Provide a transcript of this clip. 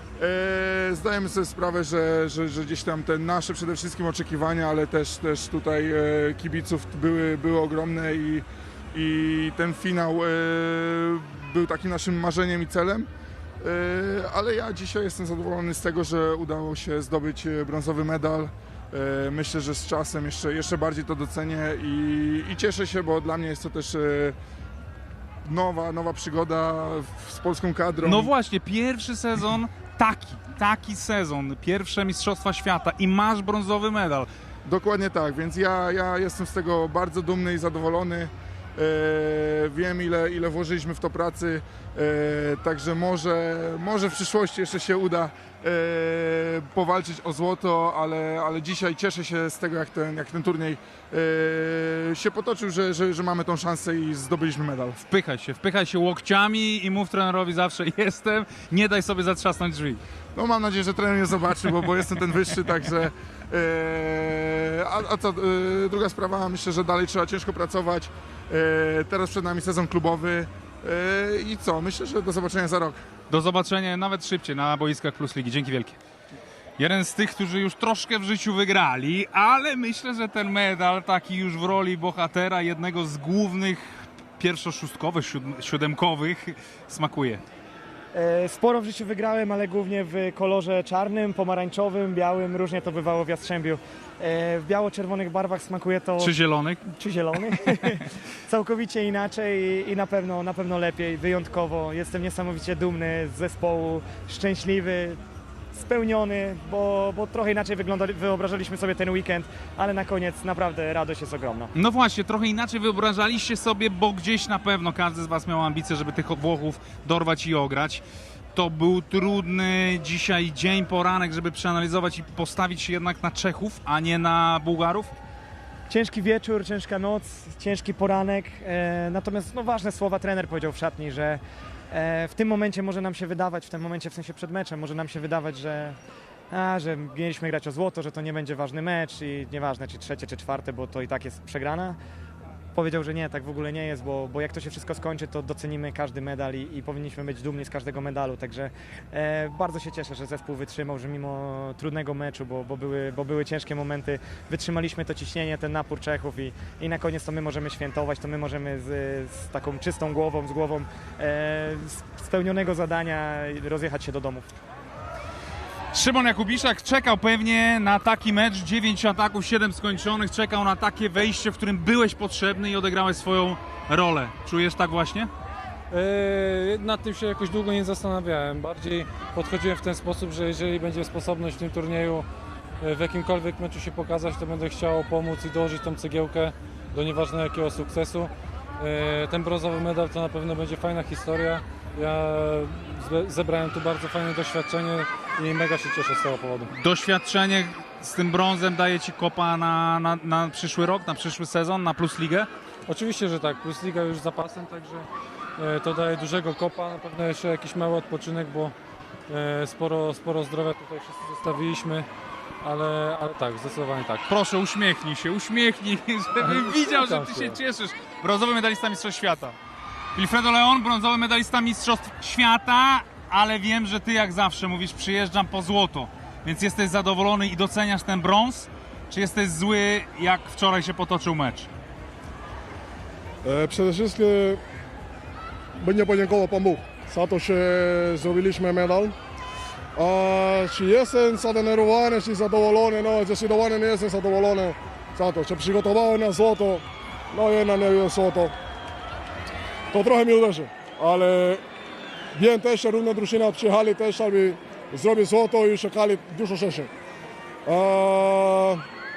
Zdajemy sobie sprawę, że, że, że gdzieś tam te nasze przede wszystkim oczekiwania, ale też, też tutaj kibiców były, były ogromne i, i ten finał był takim naszym marzeniem i celem. Ale ja dzisiaj jestem zadowolony z tego, że udało się zdobyć brązowy medal. E, Myślę, że z czasem jeszcze, jeszcze bardziej to docenię i, i cieszę się, bo dla mnie jest to też e, nowa, nowa przygoda z polską kadrą. No właśnie, pierwszy sezon taki, taki sezon, pierwsze Mistrzostwa Świata i masz brązowy medal. Dokładnie tak, więc ja, ja jestem z tego bardzo dumny i zadowolony. E, wiem, ile, ile włożyliśmy w to pracy, e, także może, może w przyszłości jeszcze się uda e, powalczyć o złoto, ale, ale dzisiaj cieszę się z tego, jak ten, jak ten turniej się potoczył, że, że, że mamy tą szansę i zdobyliśmy medal. Wpychaj się, wpychaj się łokciami i mów trenerowi zawsze jestem, nie daj sobie zatrzasnąć drzwi. No mam nadzieję, że trener nie zobaczy, bo, bo jestem ten wyższy, także... E, a, a co, e, druga sprawa, myślę, że dalej trzeba ciężko pracować. E, teraz przed nami sezon klubowy i co, myślę, że do zobaczenia za rok. Do zobaczenia nawet szybciej na boiskach Plus Ligi. Dzięki wielkie. Jeden z tych, którzy już troszkę w życiu wygrali, ale myślę, że ten medal taki już w roli bohatera, jednego z głównych pierwszoszóstkowych, siódemkowych smakuje. E, Sporo w życiu wygrałem, ale głównie w kolorze czarnym, pomarańczowym, białym. Różnie to bywało w Jastrzębiu. E, W biało-czerwonych barwach smakuje to Czy zielonych? czy zielonych. Całkowicie inaczej i- i na pewno, na pewno lepiej, wyjątkowo. Jestem niesamowicie dumny z zespołu, szczęśliwy, spełniony, bo, bo trochę inaczej wyobrażaliśmy sobie ten weekend, ale na koniec naprawdę radość jest ogromna. No właśnie, trochę inaczej wyobrażaliście sobie, bo gdzieś na pewno każdy z Was miał ambicje, żeby tych Włochów dorwać i ograć. To był trudny dzisiaj dzień, poranek, żeby przeanalizować i postawić się jednak na Czechów, a nie na Bułgarów? Ciężki wieczór, ciężka noc, ciężki poranek. E, natomiast no, ważne słowa trener powiedział w szatni, że w tym momencie może nam się wydawać, w tym momencie w sensie przed meczem, może nam się wydawać, że, a, że mieliśmy grać o złoto, że to nie będzie ważny mecz i nieważne czy trzecie czy czwarte, bo to i tak jest przegrana. Powiedział, że nie, tak w ogóle nie jest, bo, bo jak to się wszystko skończy, to docenimy każdy medal i, i powinniśmy być dumni z każdego medalu. Także e, bardzo się cieszę, że zespół wytrzymał, że mimo trudnego meczu, bo, bo, były, bo były ciężkie momenty, wytrzymaliśmy to ciśnienie, ten napór Czechów i, i na koniec to my możemy świętować, to my możemy z, z taką czystą głową, z głową e, spełnionego zadania rozjechać się do domu. Szymon Jakubiszak czekał pewnie na taki mecz, 9 ataków, 7 skończonych, czekał na takie wejście, w którym byłeś potrzebny i odegrałeś swoją rolę. Czujesz tak właśnie? Yy, Nad tym się jakoś długo nie zastanawiałem. Bardziej podchodziłem w ten sposób, że jeżeli będzie sposobność w tym turnieju yy, w jakimkolwiek meczu się pokazać, to będę chciał pomóc i dołożyć tą cegiełkę do nieważne jakiego sukcesu. Yy, Ten brązowy medal to na pewno będzie fajna historia. Ja zebrałem tu bardzo fajne doświadczenie i mega się cieszę z tego powodu. Doświadczenie z tym brązem daje ci kopa na, na, na przyszły rok, na przyszły sezon, na Plus Ligę? Oczywiście, że tak. Plus Liga już z zapasem, także e, to daje dużego kopa. Na pewno jeszcze jakiś mały odpoczynek, bo e, sporo, sporo zdrowia tutaj wszyscy zostawiliśmy, ale, ale tak, zdecydowanie tak. Proszę, uśmiechnij się, uśmiechnij, żebym widział, że ty się się. cieszysz. Brązowy medalista Mistrzostw Świata. Wilfredo Leon, brązowy medalista Mistrzostw Świata, ale wiem, że ty jak zawsze mówisz, przyjeżdżam po złoto. Więc jesteś zadowolony i doceniasz ten brąz? Czy jesteś zły, jak wczoraj się potoczył mecz? E, Przede wszystkim nie podziękował Pan Bóg za to, że zrobiliśmy medal. Czy jestem zadenerwowany, czy zadowolony? No, zdecydowanie nie jestem zadowolony za to, że przygotowałem na złoto. No jednak nie wiem złoto. To trochę mi uderzy, ale wiem też, że równa drużyna przyjechali też, aby zrobić złoto i czekali dużo rzeczy. A,